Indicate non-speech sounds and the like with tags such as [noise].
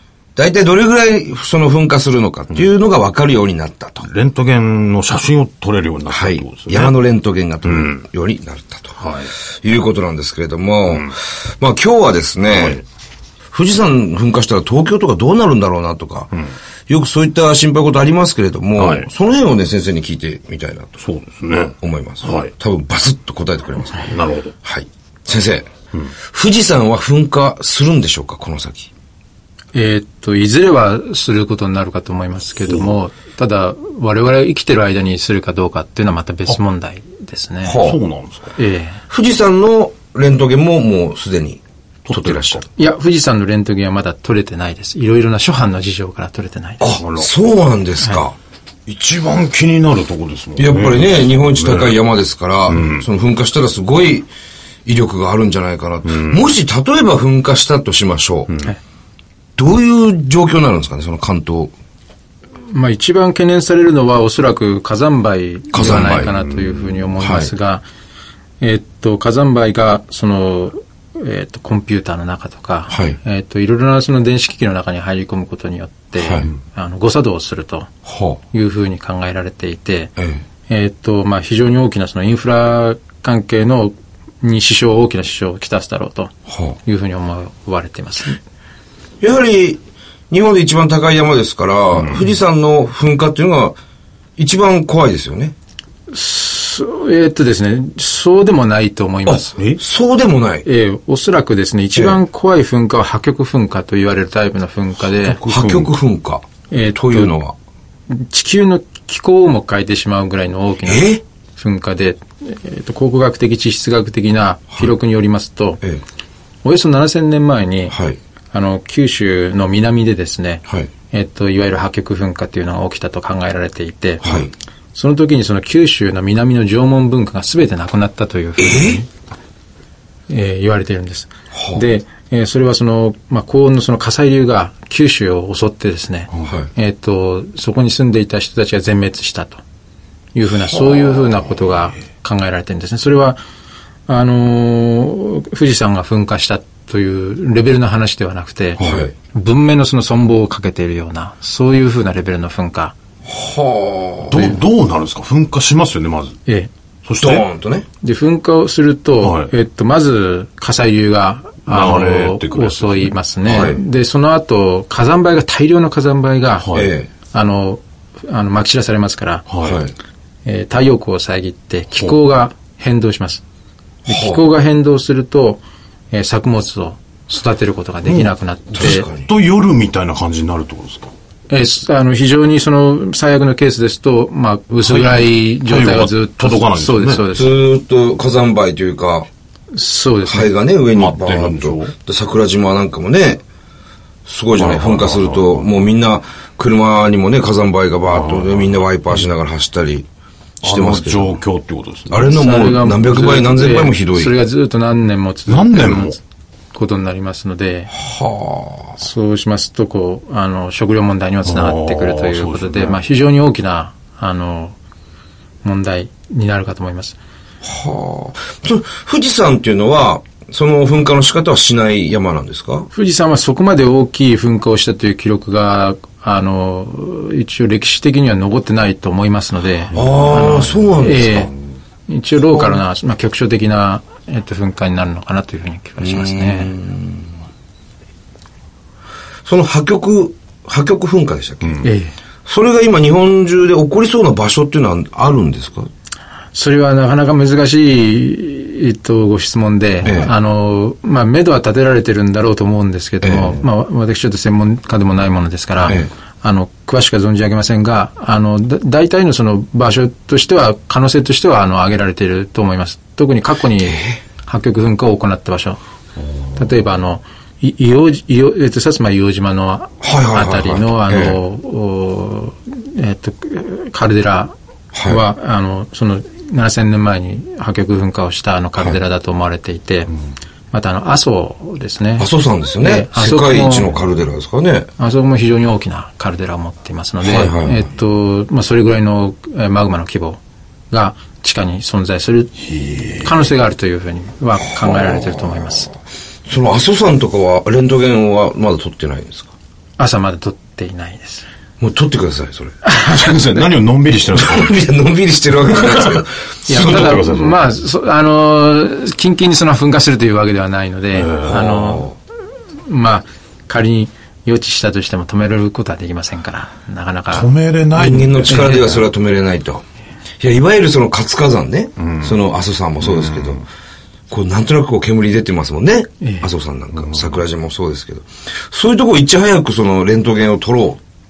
大体どれぐらいその噴火するのかっていうのが分かるようになったと。レントゲンの写真を撮れるようになったはっい。てことですよね。山のレントゲンが取れるようになったと、、はいうことなんですけれども、まあ今日はですね、い富士山噴火したら東京とかどうなるんだろうなとか、よくそういった心配事ありますけれども、はいその辺をね、先生に聞いてみたいなとそうですね。思います。はい多分バスッと答えてくれますから。なるほど。はい。先生、富士山は噴火するんでしょうか、この先。えーっと、いずれはすることになるかと思いますけども、ただ、我々が生きてる間にするかどうかっていうのはまた別問題ですね。はあそうなんですか。え富士山のレントゲンももうすでに撮ってらっしゃる。えいや、富士山のレントゲンはまだ取れてないです。いろいろな諸般の事情から取れてないです。あ、そうなんですか。一番気になるとこですもんね。やっぱりね、日本一高いね山ですから、その噴火したらすごい威力があるんじゃないかな。もし、例えば噴火したとしましょう。どういう状況になるんですかね、その関東。まあ一番懸念されるのはおそらく火山灰ではないかなというふうに思いますが、えっと、火山灰が、その、えっと、コンピューターの中とか、はいえっと、いろいろなその電子機器の中に入り込むことによって、はいあの誤作動をするとはいうふうに考えられていて、ええっと、まあ非常に大きなそのインフラ関係のに支障、大きな支障をきたすだろうとえはいうふうに思われています。あ、やはり、日本で一番高い山ですから、富士山の噴火っていうのが一番怖いですよね。そうえっとですね、そうでもないと思います。えそうでもない。ええおそらくですね、一番怖い噴火は破局噴火と言われるタイプの噴火で、破局噴火。えーっとというのは。地球の気候をも変えてしまうぐらいの大きなえ噴火で、えーっと考古学的、地質学的な記録によりますと、えおよそ7000年前に、えはい。あの、九州の南でですね、はい。えーっと、いわゆる破局噴火というのが起きたと考えられていて、はい。その時にその九州の南の縄文文化が全てなくなったというふうに、えー言われているんです。はあで、えーそれはその、まあ、高温のその火砕流が九州を襲ってですね、はいえっ、と、そこに住んでいた人たちが全滅したというふうな、そういうふうなことが考えられてるんですね。それは、あのー富士山が噴火したというレベルの話ではなくて、はい文明のその存亡をかけているような、そういうふうなレベルの噴火。はどう、どうなるんですか噴火しますよね、まず。ええそしあ。ドーて、ンとね。で、噴火をすると、はいえっと、まず火砕流が、あ流れの、てくるやつですね襲いますね、はいで、その後、火山灰が、大量の火山灰が、はいえあの、あの、まき散らされますから、えはい。えー太陽光を遮って気候が変動します。でほう気候が変動すると、えー作物を育てることができなくなって、確かに。と夜みたいな感じになるってことですかえーすあの非常にその最悪のケースですと、まあ、薄暗い状態がずっ太と陽が届かないんですそねうです、そうでずす。ーっと火山灰というか、そうですね灰がね、上にバ待ってるーんンでしょと。で桜島なんかもね、すごいじゃない、はいはい噴はいは火いすると、もうみんな、車にもね、火山灰がバーッとね、みんなワイパーしながら走ったりしてますけあど。の状況ってことですね。あれのもそうれが何百倍、ずっと何千倍もひどい。それがずっと何年も続何く年もことになりますので、はそうしますと、こう、あの、食料問題にもつながってくるというこあーそとうでで、すねまあ、非常に大きな、あの、問題になるかと思います。あ。はあ。そ富士山っていうのは、その噴火の仕方はしない山なんですか富士山はそこまで大きい噴火をしたという記録が、あの、一応歴史的には残ってないと思いますので、ああ、そうなんですかえ。え一応ローカルな、まあ、局所的な、えっと、噴火になるのかなというふうに気がしますね。その破局、破局噴火でしたっけええそれが今日本中で起こりそうな場所っていうのはあるんですかそれはなかなか難しい、えっと、ご質問で、ええあの、まあ、目処は立てられてるんだろうと思うんですけども、ええまあ、わ私ちょっと専門家でもないものですから、ええあの、詳しくは存じ上げませんが、あの、だ大体のその場所としては、可能性としては、あの、挙げられていると思います。特に過去に破局噴火を行った場所。例えば、あの、い硫黄、硫黄えっと、薩摩硫黄島のあはいはいはいはいたりの、あの、ええおえっと、カルデラはいは、あの、その7000年前に破局噴火をしたあのカルデラだと思われていて、またあの、阿蘇ですね。阿蘇山ですよね。ええ世界一のカルデラですからね。あそこも非常に大きなカルデラを持っていますので、はいはいはいえっと、まあ、それぐらいのえーマグマの規模が地下に存在する可能性があるというふうには考えられていると思います。その阿蘇山とかは、レントゲンはまだ撮ってないんですか朝まで撮っていないです。もう撮ってください、それ。先生、何をのんびりしてるんですかいやのんびりしてるわけじゃないですけど。いや、すぐ撮ってくださいそれまあ、そあのー、キンキンにその噴火するというわけではないので、あのー、まあ、仮に予知したとしても止めることはできませんから、なかなか [laughs] 止。めれない。人間の力ではそれは止めれないと。いや、いわゆるその活火山ね。その阿蘇山もそうですけど。こう、なんとなくこう煙出てますもんねええ。阿蘇山なんか、桜島もそうですけど。そういうとこいち早くそのレントゲンを撮ろう